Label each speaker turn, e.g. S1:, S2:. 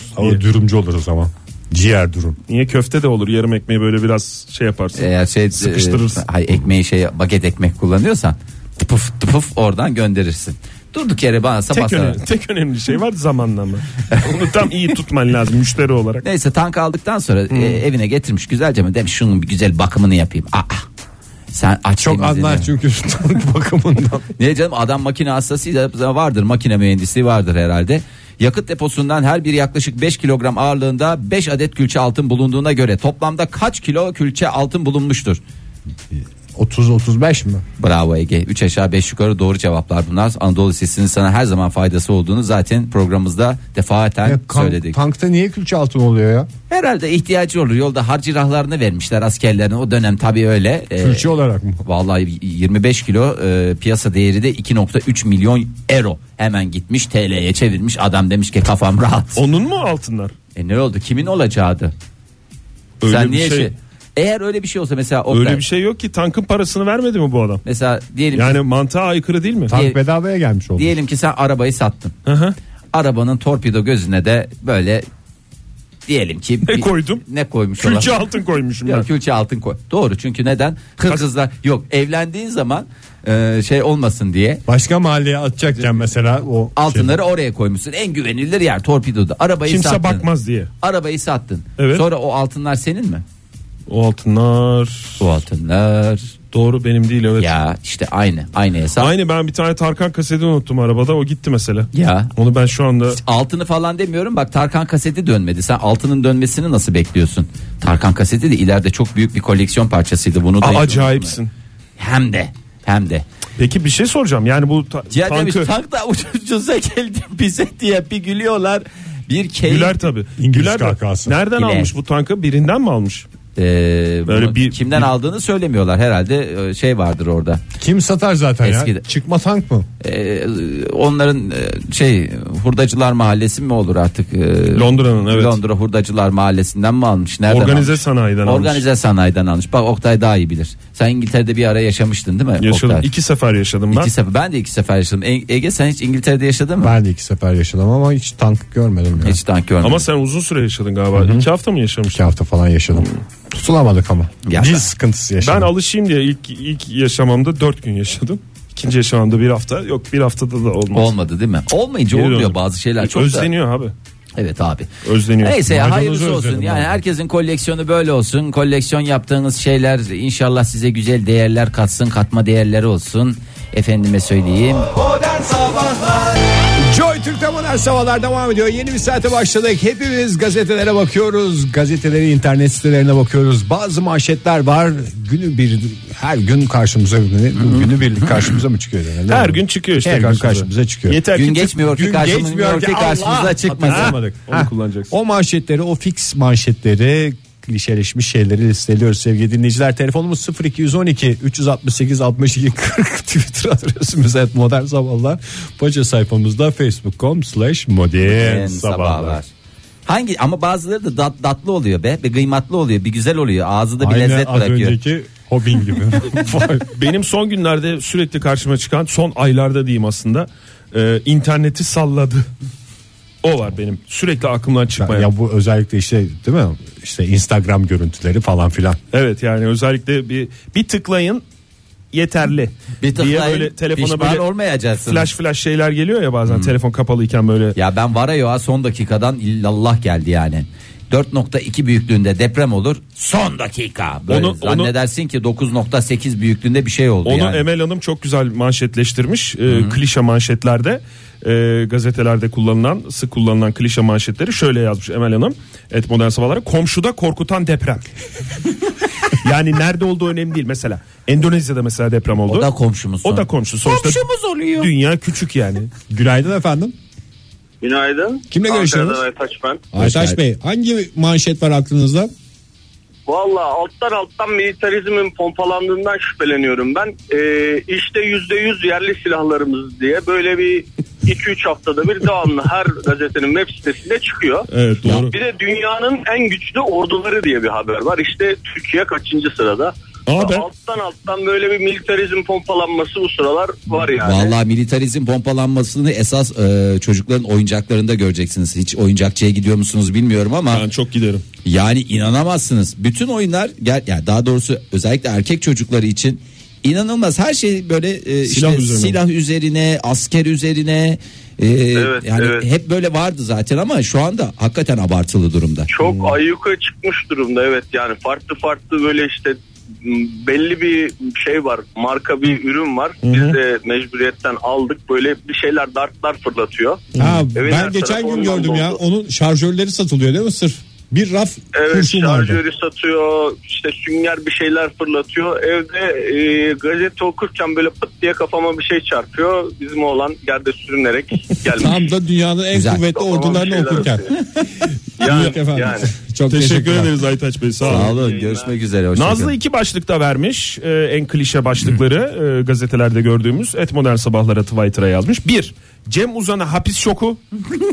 S1: Ama dürümcü olur o zaman. Ciğer durum.
S2: Niye köfte de olur yarım ekmeği böyle biraz şey yaparsın.
S3: Eğer şey
S2: Sıkıştırırsın.
S3: e, hayır, ekmeği şey baget ekmek kullanıyorsan tıpıf tıpıf oradan gönderirsin. Durduk yere bana sabah
S2: tek,
S3: sabah-
S2: önemli, tek önemli şey var zamanlama. Onu tam iyi tutman lazım müşteri olarak.
S3: Neyse tank aldıktan sonra
S1: Hmm.
S3: e, evine getirmiş güzelce mi demiş şunun bir güzel bakımını yapayım. Aa, sen aç
S1: Çok
S3: temizliğini.
S1: anlar çünkü tank bakımından.
S3: Ne canım adam makine hastasıysa vardır makine mühendisliği vardır herhalde. Yakıt deposundan her biri yaklaşık 5 kilogram ağırlığında 5 adet külçe altın bulunduğuna göre toplamda kaç kilo külçe altın bulunmuştur?
S1: 30-35 mi?
S3: Bravo Ege. 3 aşağı 5 yukarı doğru cevaplar bunlar. Anadolu Lisesi'nin sana her zaman faydası olduğunu zaten programımızda defaten
S1: Ya kan-
S3: söyledik.
S1: Tankta niye külçe altın oluyor ya?
S3: Herhalde ihtiyacı olur. Yolda harcırahlarını vermişler askerlerine. O dönem tabii öyle. Ee,
S1: Külçe olarak mı?
S3: Vallahi 25 kilo e, piyasa değeri de 2.3 milyon euro. Hemen gitmiş TL'ye çevirmiş. Adam demiş ki kafam rahat.
S2: Onun mu altınlar?
S3: E ne oldu? Kimin olacaktı?
S2: Öyle
S3: Sen
S2: bir
S3: niye
S2: şey-
S3: şey... Eğer öyle bir şey olsa mesela Oktay,
S2: Öyle bir şey yok ki tankın parasını vermedi mi bu adam?
S3: mesela diyelim
S2: Yani mantığa aykırı değil mi?
S1: Tank
S3: Diye-
S1: bedavaya gelmiş oldu.
S3: diyelim ki sen arabayı sattın.
S2: hı.
S3: Arabanın torpido gözüne de böyle diyelim ki
S2: Ne E, koydum?
S3: Ne koymuş
S2: Külçe
S3: olan?
S2: altın koymuşum
S3: Ya
S2: ben.
S3: külçe altın koy. Doğru çünkü neden? Hırsızlar yok evlendiğin zaman e, şey olmasın diye
S1: Başka mahalleye atacakken mesela o şey-
S3: altınları oraya koymuşsun. En güvenilir yer torpidoda. Arabayı
S2: Şey Kimse
S3: sattın.
S2: bakmaz diye.
S3: Arabayı sattın.
S2: Evet.
S3: Sonra o altınlar senin mi?
S2: O altınlar
S3: O altınlar
S2: Doğru benim değil evet.
S3: Ya işte aynı aynı hesap.
S2: Aynı ben bir tane Tarkan kaseti unuttum arabada o gitti mesela.
S3: Ya.
S2: Onu ben şu anda
S3: Altını falan demiyorum bak Tarkan kaseti dönmedi. Sen altının dönmesini nasıl bekliyorsun? Tarkan kaseti de ileride çok büyük bir koleksiyon parçasıydı. Bunu da
S2: Aa, acayipsin.
S3: Hem de hem de.
S2: Peki bir şey soracağım yani bu ta-
S3: Ya
S2: tankı
S3: demiş tank da ucuza geldi bize diye bir gülüyorlar. Bir keyif.
S2: Güler tabi.
S1: İngiliz
S2: Güler de-
S1: kahkahası.
S2: Nereden
S3: Güler.
S2: almış bu tankı? Birinden mi almış?
S3: Ee,
S2: Böyle
S3: bunu
S2: bir-
S3: kimden aldığını söylemiyorlar herhalde e, şey vardır orada.
S1: Kim satar zaten
S3: Eskide-
S1: ya? Çıkma tank mı?
S3: Ee, onların e, şey hurdacılar mahallesi mi olur artık? Ee,
S2: Londra'nın, evet.
S3: Londra hurdacılar mahallesinden mi almış? Nereden
S2: Organize
S3: almış?
S2: sanayiden almış.
S3: Organize sanayiden almış. Bak Oktay daha iyi bilir. Sen İngiltere'de bir ara yaşamıştın değil mi?
S2: Yaşadım.
S3: Oktay?
S2: iki sefer yaşadım ben.
S3: İki sefer. Ben de iki sefer yaşadım. E- Ege sen hiç İngiltere'de yaşadın mı?
S1: Ben de iki sefer yaşadım ama hiç tank görmedim ya.
S3: Hiç tank görmedim.
S2: Ama sen uzun süre yaşadın galiba. İki hafta mı yaşamıştın?
S1: İki hafta falan yaşadım. Tutulamadık ama.
S3: Ya ben-
S1: Dil sıkıntısı
S2: Ben
S1: yaşadım.
S2: alışayım diye ilk ilk yaşamamda dört gün yaşadım. İkinci yaşamamda bir hafta. Yok bir haftada da olmaz.
S3: Olmadı değil mi? Olmayınca
S2: Geri
S3: olmuyor
S2: döndüm. E,
S3: bazı şeyler. Çok da-
S2: Özleniyor abi.
S3: Evet abi.
S2: Özleniyor.
S3: Neyse ya,
S2: Maydanozu
S3: hayırlısı olsun.
S2: özledim
S3: Yani
S2: abi.
S3: herkesin koleksiyonu böyle olsun. Koleksiyon yaptığınız şeyler inşallah size güzel değerler katsın. Katma değerleri olsun. Efendime söyleyeyim.
S1: Joy Türk'te modern sabahlar devam ediyor. Yeni bir saate başladık. Hepimiz gazetelere bakıyoruz. Gazeteleri internet sitelerine bakıyoruz. Bazı manşetler var. Günü bir her gün karşımıza günü birlik karşımıza mı çıkıyor? yani?
S2: Her gün çıkıyor işte
S1: Her gün
S2: karşımıza.
S1: karşımıza çıkıyor.
S2: Yeter
S3: Gün
S2: ki
S3: geçmiyor ki
S1: Gün
S3: karşımıza,
S1: geçmiyor ki
S3: ki karşımıza
S1: Allah!
S3: çıkmasın.
S1: Hatırlamadık.
S2: Onu
S1: Heh.
S2: kullanacaksın.
S1: O manşetleri o fix manşetleri klişeleşmiş şeyleri listeliyoruz sevgili dinleyiciler. Telefonumuz 0212 368 62 40 Twitter adresimiz et modern sabahlar. Paça sayfamızda facebook.com slash modern
S3: En
S1: sabahlar.
S3: Hangi ama bazıları da dat, datlı oluyor be ve kıymatlı oluyor bir güzel oluyor ağzı da bir
S1: Aynı
S3: lezzet
S1: az
S3: bırakıyor.
S1: önceki hobin gibi. Vay.
S2: Benim son günlerde sürekli karşıma çıkan son aylarda diyeyim aslında e, interneti salladı. O var benim sürekli aklımdan çıkmayan.
S1: ya bu özellikle işte değil mi? İşte Instagram görüntüleri falan filan.
S2: Evet yani özellikle bir bir tıklayın yeterli.
S3: Bir
S2: diye
S3: tıklayın,
S2: böyle telefona
S3: pişman
S2: böyle
S3: olmayacaksınız.
S2: flash flash şeyler geliyor ya bazen telefon kapalıyken böyle
S3: Ya ben Varayo'a son dakikadan illallah geldi yani. 4.2 büyüklüğünde deprem olur. Son dakika. Böyle
S2: Onu- onu-
S3: zannedersin ki 9.8 büyüklüğünde bir şey oldu
S2: Onu
S3: yani.
S2: Emel Hanım çok güzel manşetleştirmiş. Ee, klişe manşetlerde e, gazetelerde kullanılan sık kullanılan klişe manşetleri şöyle yazmış Emel Hanım. Evet modern sabahlara komşuda korkutan deprem. yani nerede olduğu önemli değil mesela. Endonezya'da mesela deprem oldu.
S3: O da komşumuz.
S2: O da komşu. Sonuçta
S3: Komşumuz oluyor.
S2: Dünya küçük yani.
S1: Günaydın efendim.
S4: Günaydın.
S1: Kimle görüşüyoruz?
S4: Ankara'dan Aytaç ben.
S1: Aytaş Bey hangi manşet var aklınızda?
S4: Valla alttan alttan militarizmin pompalandığından şüpheleniyorum ben. Ee, işte yüzde yüz yerli silahlarımız diye böyle bir 2-3 haftada bir devamlı her gazetenin web sitesinde çıkıyor.
S2: Evet doğru.
S4: Bir de dünyanın en güçlü orduları diye bir haber var. İşte Türkiye kaçıncı sırada?
S2: Aa, ben-
S4: Alttan alttan böyle bir militarizm pompalanması bu sıralar var yani.
S3: Vallahi militarizm pompalanmasını esas e, çocukların oyuncaklarında göreceksiniz. Hiç oyuncakçıya gidiyor musunuz bilmiyorum ama
S2: Ben çok giderim.
S3: yani inanamazsınız. Bütün oyunlar gel yani daha doğrusu özellikle erkek çocukları için inanılmaz. Her şey böyle e,
S2: Silah
S3: işte
S2: üzerine.
S3: silah üzerine, asker üzerine e, yani
S4: evet.
S3: hep böyle vardı zaten ama şu anda hakikaten abartılı durumda.
S4: Çok
S1: Hmm.
S4: ayyuka çıkmış durumda evet yani farklı farklı böyle işte m, belli bir şey var marka bir ürün var biz de mecburiyetten aldık böyle bir şeyler dartlar fırlatıyor.
S1: Ha,
S2: Hmm.
S4: Evet,
S1: ben
S4: her taraf
S1: geçen gün
S4: orman
S1: gördüm ya.
S4: doldu.
S1: Onun şarjörleri satılıyor değil mi sırf? Bir raf
S4: Evet
S1: kurşun vardı.
S4: şarjörü satıyor işte sünger bir şeyler fırlatıyor evde e, gazete okurken böyle pıt diye kafama bir şey çarpıyor bizim oğlan yerde sürünerek gelmiş.
S1: Tam da dünyanın en
S3: Güzel.
S1: kuvvetli
S4: Kafama bir
S1: ordularını
S4: şeyler
S1: okurken.
S4: atıyor.
S1: Yani,
S4: yani,
S1: efendim.
S4: yani.
S1: Çok
S2: Teşekkür
S1: teşekkürler.
S2: ederiz Aytaç Bey sağ olun.
S3: Sağ olun görüşmek üzere. hoşça kalın.
S2: Nazlı iki başlıkta vermiş e, en klişe başlıkları e, gazetelerde gördüğümüz et modern sabahlara Twitter'a yazmış. Bir Cem Uzan'a hapis şoku.